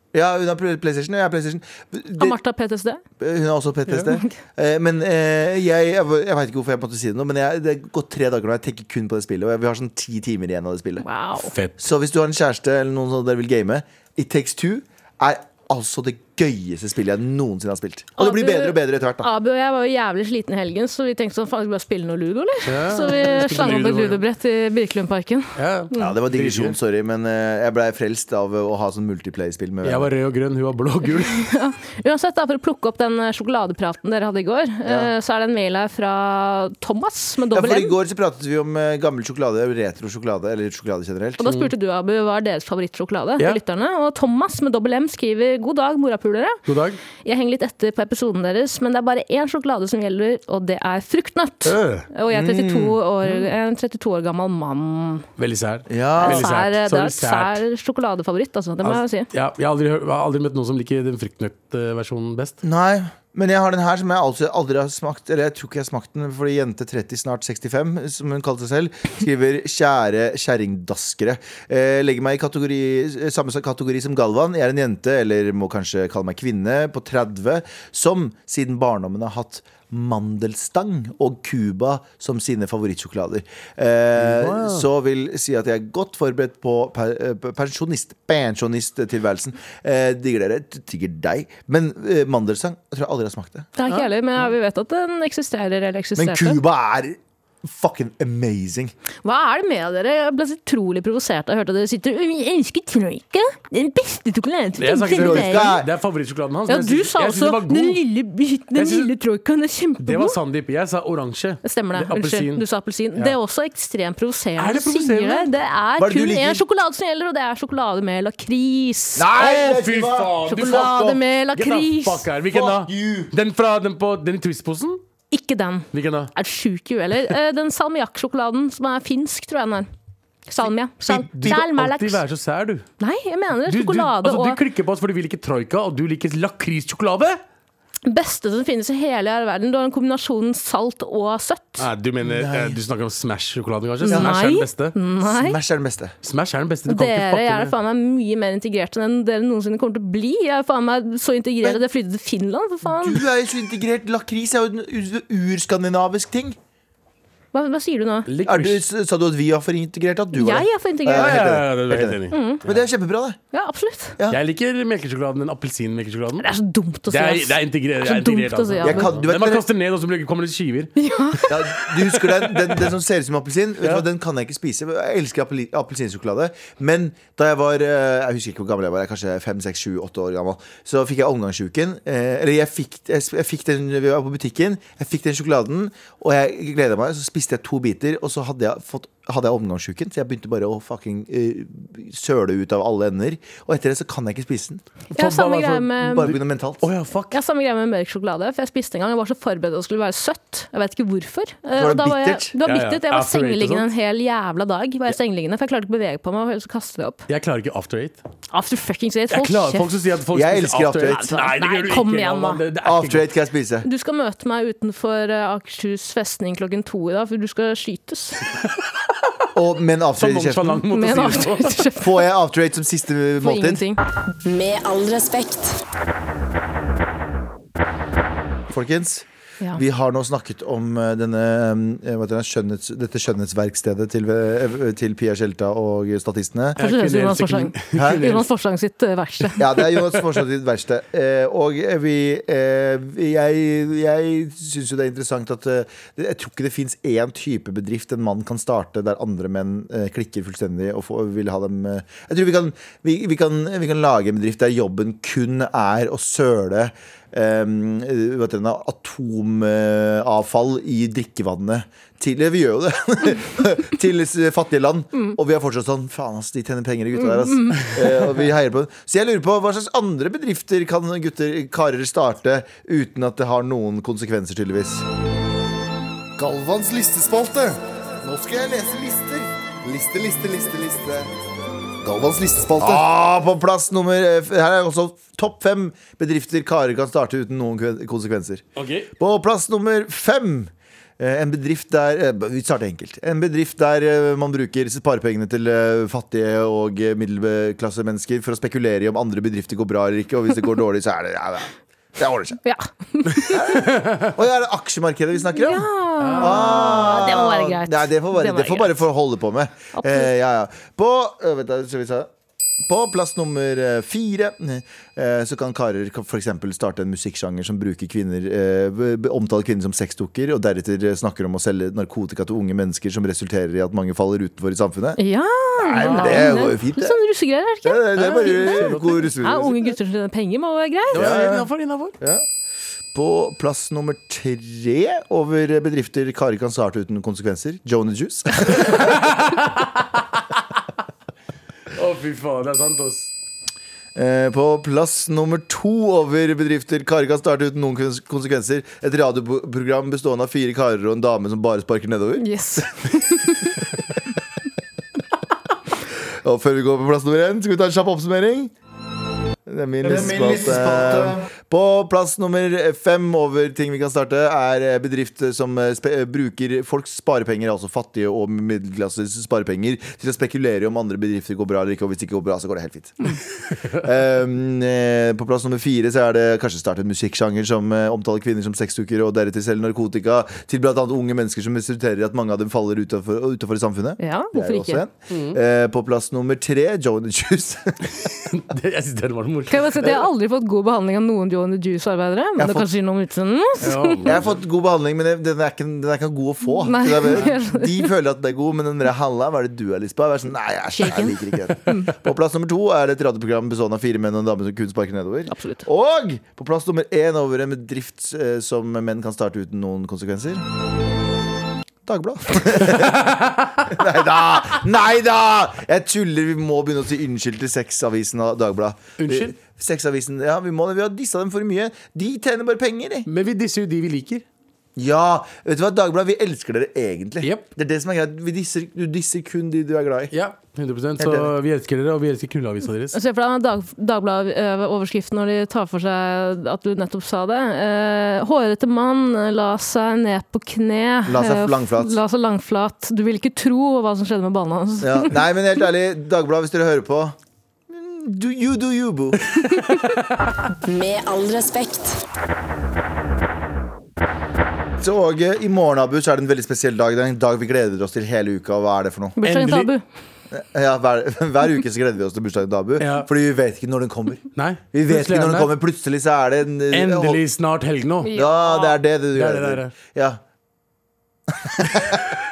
Ja, Hun har PlayStation, og jeg har PlayStation. Har Det, Martha PTSD? hun har også PTSD. Eh, Men eh, jeg, jeg, jeg veit ikke hvorfor jeg måtte si det nå, men jeg, det har gått tre dager nå, jeg tenker kun på det spillet. Og jeg- vi har sånn ti timer igjen av det spillet. Wow. Fett. Så hvis du har en kjæreste eller noen som dere vil game, It Takes Two er altså det gøyeste spillet jeg noensinne har spilt. Og det blir Abu- bedre og bedre etter hvert. da Abu og jeg var jo jævlig sliten i helgen, så vi tenkte sånn, faen, skal vi bare spille noe ludo, eller? Ja, så vi spilte slang opp et ludo, ja. ludobrett i Birkelundparken. Ja. Ja, Det var digresjon, sorry, men eh, jeg blei frelst av eh, å ha sånn multiplayer-spill med Jeg var rød og grønn, hun var blå og gul. Uansett, da, for å plukke opp den eh, sjokoladepraten dere hadde i går, eh, så er det en mail her fra Thomas med Ja, dobbel for I N. går så pratet vi om eh, gammel sjokolade, retro sjokolade, eller sjokolade generelt. Og da spurte du, Abu, hva er deres favorittsjokolade? Ja. for lytterne? Og Thomas med dobbel M skriver God dag, morapulere. God dag. Jeg henger litt etter på episoden deres, men det er bare én sjokolade som gjelder, og det er fruktnøtt. Øh. Og jeg er 32 år, en 32 år gammel mann. Veldig sær. Ja. Veldig Sær, sært. det er Sorry, en sær sjokoladefavoritt, altså. Det må jeg jo si. Ja, jeg har aldri, hørt- jeg har aldri møtt noen som liker den fruktnøttversjonen best. Nei, men jeg har den her som jeg altså aldri har smakt. Eller jeg tror ikke jeg har smakt den, fordi jente 30, snart 65, som hun kalte seg selv, skriver 'kjære kjerringdaskere'. Eh, legger meg i kategori, samme som- kategori som Galvan. Jeg er en jente, eller må kanskje kalle meg kvinne, på 30, som siden barndommen har hatt Mandelstang og Cuba som sine favorittsjokolader. Eh, Så vil si at jeg er godt forberedt på per, eh, pensjonist, pensjonisttilværelsen. Eh, digger dere, t- digger deg. Men eh, mandelstang jeg tror jeg aldri har smakt det. Det er ikke jeg heller, men ja, vi vet at den eksisterer eller Men eksisterte. Cuba er fucking amazing. Hva er det med dere? Jeg ble så utrolig provosert. Jeg hørte at dere sitter og «Vi elsker troika. Den beste sjokoladen Jeg som snakket finnes om i Troika. verden. Nei. Det er favorittsjokoladen hans. Ja, men jeg du synes- sa jeg synes også den var den god. lille, biten- den Jeg synes- lille troikaen er Det var kjempegod. Sandeep. Jeg sa oransje. Stemmer det. er Unnskyld, Appelsin. du sa appelsin. Det er også ekstremt provoserende. Er det Du sier provoserende? Det, det er Hva er det du kun liker? én sjokolade som gjelder, og det er sjokolade med lakris. Nei, Å, fy fy faen! du Sjokolade fuck off. med lakris. Get the fuck her. Hvilken da? Fuck you. Den fra den på den i Twist-posen? Ikke den. Hvilken da? Er du sjuk i huet, eller? Eh, Den salmiakksjokoladen som er finsk, tror jeg den er. Salmia. Sal Du kan alltid Salmalaks. være så sær, du. Nei, jeg mener Du, du, sjokolade altså, du og klikker på oss fordi vi liker troika, og du liker lakrissjokolade? beste som finnes i hele verden. Du har en kombinasjon salt og søtt. Nei, du mener eh, Du snakker om Smash-sjokolade, kanskje? Nei. Smash er den beste. Nei. Smash er den beste. Smash er den beste. Du kan ikke Dere jeg er fucke med faen meg mye mer integrert enn dere noensinne kommer til å bli. Jeg er faen meg så integrert at jeg flyttet til Finland, for faen. Du er jo så integrert. Lakris er jo en u- urskandinavisk ting. Hva, hva sier du nå? Er du, Licorice. sa du at vi var for integrert? At du var Jeg det? er for Ja, integrert. ja, ja, ja, det er helt enig. Men det er kjempebra, det. Ja, absolutt. Ja. Jeg liker melkesjokoladen, den appelsinmelkesjokoladen. Det er så dumt å Det si, er, ass. det er integrert. Det Så er integrert dumt å altså. si, ja. Jeg kan, du vet, Den man dere- kaster ned, og så blir- kommer det skiver. Ja, du husker den, den, den som ser ut som appelsin? Vet du hva, Den kan jeg ikke spise. Jeg elsker appeli- appelsinsjokolade. Men da jeg var eh, Jeg husker ikke hvor gammel jeg var, jeg er kanskje 5-6-7-8 år gammel. Så fikk jeg omgangsuken. eh, Eller jeg fikk, jeg, s- jeg fikk den vi var på butikken. Jeg fikk den sjokoladen, og jeg gleda meg. Så spiste jeg to biter, og så hadde jeg fått hadde jeg omgangsuken, så jeg begynte bare å fucking eh, søle ut av alle ender. Og etter det så kan jeg ikke spise den. Jeg har samme greie med Bare begynne mentalt. Å ja, fuck. jeg har samme greie med mørk sjokolade, for jeg spiste en gang. Jeg var så forberedt at det skulle være søtt. Jeg vet ikke hvorfor. Eh, Var det og da jeg, bittert? det var Ja, ja. bittert. Jeg var After eight og sengeliggende sånt. en hel jævla dag. Var jeg sengeliggende, For jeg klarte ikke å bevege på meg, ellers så kastet jeg opp. Jeg klarer ikke after eight. After fucking shit. Jeg Hold klarer, folk kjeft. som sier at folk Jeg spiser elsker after eight. Nei, det Nei, gjør du kom ikke. igjen, Galvan. da. Det- det er ikke After eight kan jeg spise. Du skal møte meg utenfor eh, Akershus festning klokken to i dag, for du skal skytes. Og med en Sånn afterrate i kjeften. nonchalant mot Med en å si det. avtale. Får jeg afterrate som siste For måltid? ingenting. Med all respekt. Folkens, Ja. vi har nå snakket om eh, denne, eh, hva heter det, skjønnhets, dette skjønnhetsverkstedet til, eh, til Pia Skjelta og statistene. Jeg tror det er Jonas Forsang. Hæ? Jonas Forsang sitt eh, verksted. Ja, det er Jonas fortsatt ditt verste. Eh, og vi eh, Jeg, jeg syns jo det er interessant at eh, Jeg tror ikke det fins én type bedrift en mann kan starte der andre menn eh, klikker fullstendig og får, vil ha dem eh. Jeg tror vi kan, vi, vi, kan, vi kan lage en bedrift der jobben kun er å søle Um, vet du, atomavfall i drikkevannet til Vi gjør jo det. til fattige land. Og vi er fortsatt sånn Faen, ass, de tjener penger, de gutta der, ass. Eh, og vi heier på dem. Så jeg lurer på hva slags andre bedrifter kan gutter, karer starte uten at det har noen konsekvenser, tydeligvis. Galvans listespalte. Nå skal jeg lese lister. Liste, liste, liste, liste. Galvans listespalte. Ah, på plass nummer eh, f- Her er også topp fem bedrifter karer kan starte uten noen kve- konsekvenser. Ok. På plass nummer fem eh, en bedrift der eh, Vi starter enkelt. En bedrift der eh, man bruker sparepengene til eh, fattige og eh, middelklassemennesker for å spekulere i om andre bedrifter går bra eller ikke, og hvis det går dårlig, så er det ja, ja. Det ordner seg. Ja. Og det er det aksjemarkedet vi snakker om? Ah, det må være greit. Nei, det får, bare, Det det må være får bare få holde på med. Absolutt. Eh, ja, ja. På, øh, vent da, skal vi se. På plass nummer eh, fire eh, så kan karer f.eks. starte en musikksjanger som bruker kvinner eh, be- be- omtaler kvinner som sexdukker, og deretter eh, snakker om å selge narkotika til unge mennesker, som resulterer i at mange faller utenfor i samfunnet. ja. Nei, men det går jo fint, Litt det. sånn russegreier, er det Ja, ikke? det, det er bare Fint, det. god russere. Ja, unge gutter som tjener penger, må være greit. Ja, Innafor, innafor. På plass nummer tre over bedrifter Kari kan starte uten konsekvenser. Jonah Juice. Å, fy faen, det er sant, ass. Eh, På plass nummer to over bedrifter Kari kan starte uten noen kons- konsekvenser. Et radioprogram bestående av fire karer og en dame som bare sparker nedover. Yes. Og før vi går på plass nummer én, skal vi ta en kjapp oppsummering? Det er min Det er min listespalte. På plass nummer fem over ting vi kan starte, er bedrifter som eh, spe eh, bruker folks sparepenger, altså fattige og middelklasses sparepenger, til å spekulere i om andre bedrifter går bra eller ikke, og hvis det ikke går bra, så går det helt fint. Mm. Um, eh, på plass nummer fire så er det kanskje starte en musikksjanger som eh, omtaler kvinner som sexdukker og deretter selge narkotika til bl.a. unge mennesker som resulterer i at mange av dem faller utenfor, utenfor i samfunnet. Det Ja, er hvorfor jo også ikke? Mm. en. Eh, på plass nummer tre, Joe and the Juice. Det, jeg synes den var den Kan jeg morsomste. bare si at jeg har aldri fått god behandling av noen Joe and the Juice-arbeidere, men Jeg har det fått- kan si noe om utseendet. Jeg har fått god behandling, men den er ikke, den er ikke god å få. Nei. Det er bare- de føler at den er god, men den der Halla, hva er det du har lyst på? Jeg er sånn, nei, jeg, jeg liker ikke den. Mm. På plass nummer to er det et radioprogram bestående av fire menn og en dame som kun sparker nedover. Absolutt. Og på plass nummer én over en bedrift eh, som menn kan starte uten noen konsekvenser. Dagbladet. nei da! Nei da! Jeg tuller. Vi må begynne å si unnskyld til Sexavisen og Dagbladet. Unnskyld? Sexavisen, ja, vi må det. Vi har dissa dem for mye. De tjener bare penger, de. Men vi disser jo de vi liker. Ja, vet du hva, Dagbladet, vi elsker dere egentlig. Jep. Det er det som er greit. Vi disser, du disser kun de du er glad i. Ja, 100 Så Helt enig. vi elsker dere, og vi elsker knulleavisa deres. Se for deg dag, Dagbladet-overskriften når de tar for seg at du nettopp sa det. Eh, hårete mann eh, la seg ned på kne. La seg Eh, f- langflat. La seg langflat. Du vil ikke tro hva som skjedde med ballen hans. Ja. Nei, men helt ærlig, Dagbladet, hvis dere hører på mm, do You do you, boo. Med all respekt. Så og, eh, I morgen Abu, så er det en veldig spesiell dag. Det er en dag vi gleder oss til hele uka. og Hva er det for noe? Bursdagen til Abu. Endelig. Ja, hver, hver uke så gleder vi oss til bursdagen til Abu, Ja. fordi vi vet ikke når den kommer. Nei. Vi vet ikke når den Plutselig er kommer Plutselig så er det en, eh, der. Endelig snart helg nå. Ja, det er det du er gjør. det det er. Ja.